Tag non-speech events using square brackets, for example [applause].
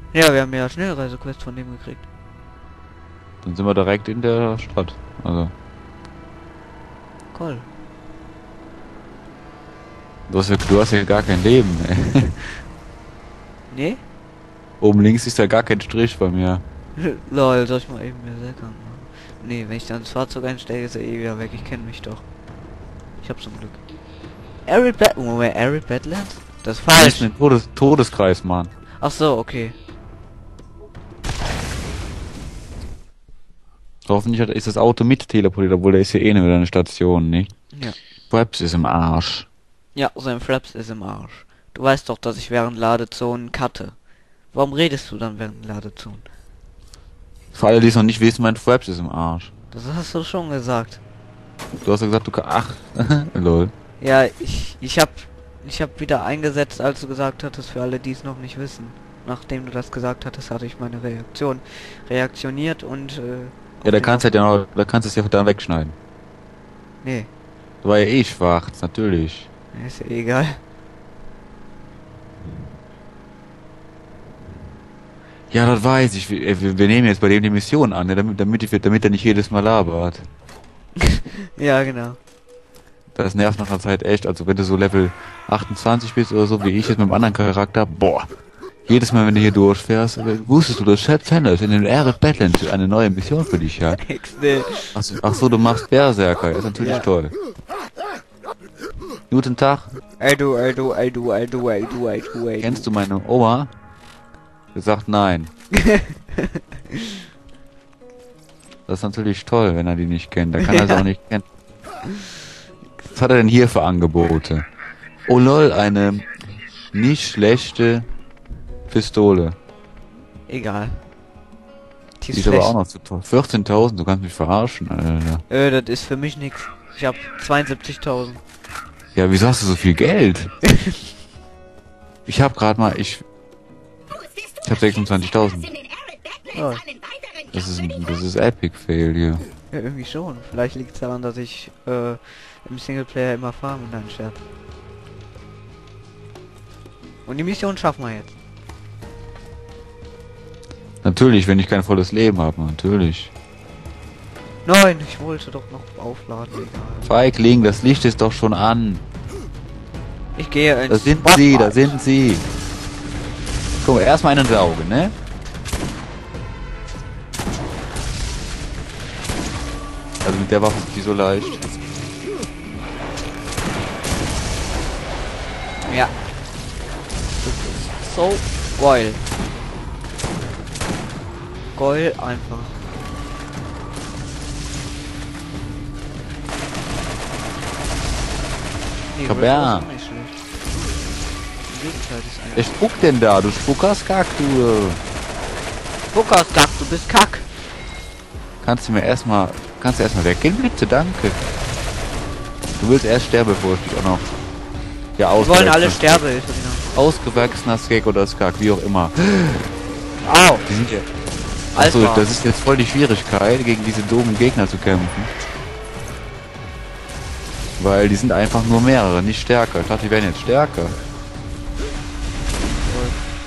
Ja, wir haben ja Schnellreise-Quest von dem gekriegt. Dann sind wir direkt in der Stadt. Also, Cool. du hast ja, du hast ja gar kein Leben. Ey. Nee? Oben links ist ja gar kein Strich bei mir. [laughs] Lol, soll ich mal eben mir selber machen? Nee, wenn ich dann das Fahrzeug einstelle, ist er eh wieder weg. Ich kenne mich doch. Ich hab zum Glück. Arid Bad... Moment, Arid Badlands? Das ist falsch. einen Todes Todeskreis machen. Ach so, okay. Hoffentlich ist das Auto mit teleportiert, obwohl der ist ja eh nicht wieder eine Station, nicht? Ja. Webs ist im Arsch. Ja, sein Flaps ist im Arsch. Du weißt doch, dass ich während Ladezonen cutte. Warum redest du dann während Ladezonen? Für alle, die es noch nicht wissen, mein Fraps ist im Arsch. Das hast du schon gesagt. Du hast ja gesagt, du kannst... Ach, [laughs] lol. Ja, ich, ich hab, ich hab wieder eingesetzt, als du gesagt hattest, für alle, die es noch nicht wissen. Nachdem du das gesagt hattest, hatte ich meine Reaktion reaktioniert und, äh... Ja, da kannst halt ja noch, da kannst du es ja dann wegschneiden. Nee, Du war ja eh schwach, natürlich. ist ja egal. Ja, das weiß ich. Wir, wir, nehmen jetzt bei dem die Mission an, ne, damit, damit, ich, damit er nicht jedes Mal labert. [laughs] Ja, genau. Das nervt nach einer Zeit echt. Also wenn du so Level 28 bist oder so wie ich jetzt mit einem anderen Charakter, boah. Jedes Mal, wenn du hier durchfährst, äh, wusstest du, dass Chad Sanders in den Arid Badlands eine neue Mission für dich hat. XD. Ach so, ach so du machst Berserker, ist natürlich Ja. toll. Guten Tag. Ey du, ey du, ey du, ey du, ey du, ey du. Kennst du meine Oma? Sie sagt nein. [laughs] Das ist natürlich toll, wenn er die nicht kennt. Da kann er sie Ja. auch nicht kennen. Was hat er denn hier für Angebote? Oh lol, eine nicht schlechte Pistole. Egal. Die Die ist ist aber auch noch zu teuer. 14.000, du kannst mich verarschen, Alter. Äh, das ist für mich nix. Ich hab 72.000. Ja, wieso hast du so viel Geld? [laughs] Ich hab grad mal, ich, ich hab 26.000. Oh. Das ist, ein- das ist Epic Fail hier. Ja, irgendwie schon. Vielleicht liegt es daran, dass ich äh, im Singleplayer immer farme und dann sterbe. Und die Mission schaffen wir jetzt. Natürlich, wenn ich kein volles Leben habe, natürlich. Nein, ich wollte doch noch aufladen, egal. Feigling, das Licht ist doch schon an. Ich gehe ins Da sind Spotlight. sie, da sind sie. Guck mal, erstmal einen ins Auge, ne? Also mit der Waffe ist die so leicht. Ja. Das ist so geil. Geil einfach. Nee, Ist Gegenteil, ist Wer spuckt denn da? Du Spuckerskack, du. Buckers, Kack, du bist Kack. Kannst du mir erstmal, kannst du erstmal weggehen, bitte? Danke. Du willst erst sterben, bevor ich dich auch noch... Ja, Wir wollen alle ausgewachsener- Sterbehilfe, genau. Ausgewachsener Skag oder Skag, wie auch immer. Au! Die sind. Achso, Alpha. das ist jetzt voll die Schwierigkeit, gegen diese doofen Gegner zu kämpfen. Weil die sind einfach nur mehrere, nicht stärker. Ich dachte, die wären jetzt stärker.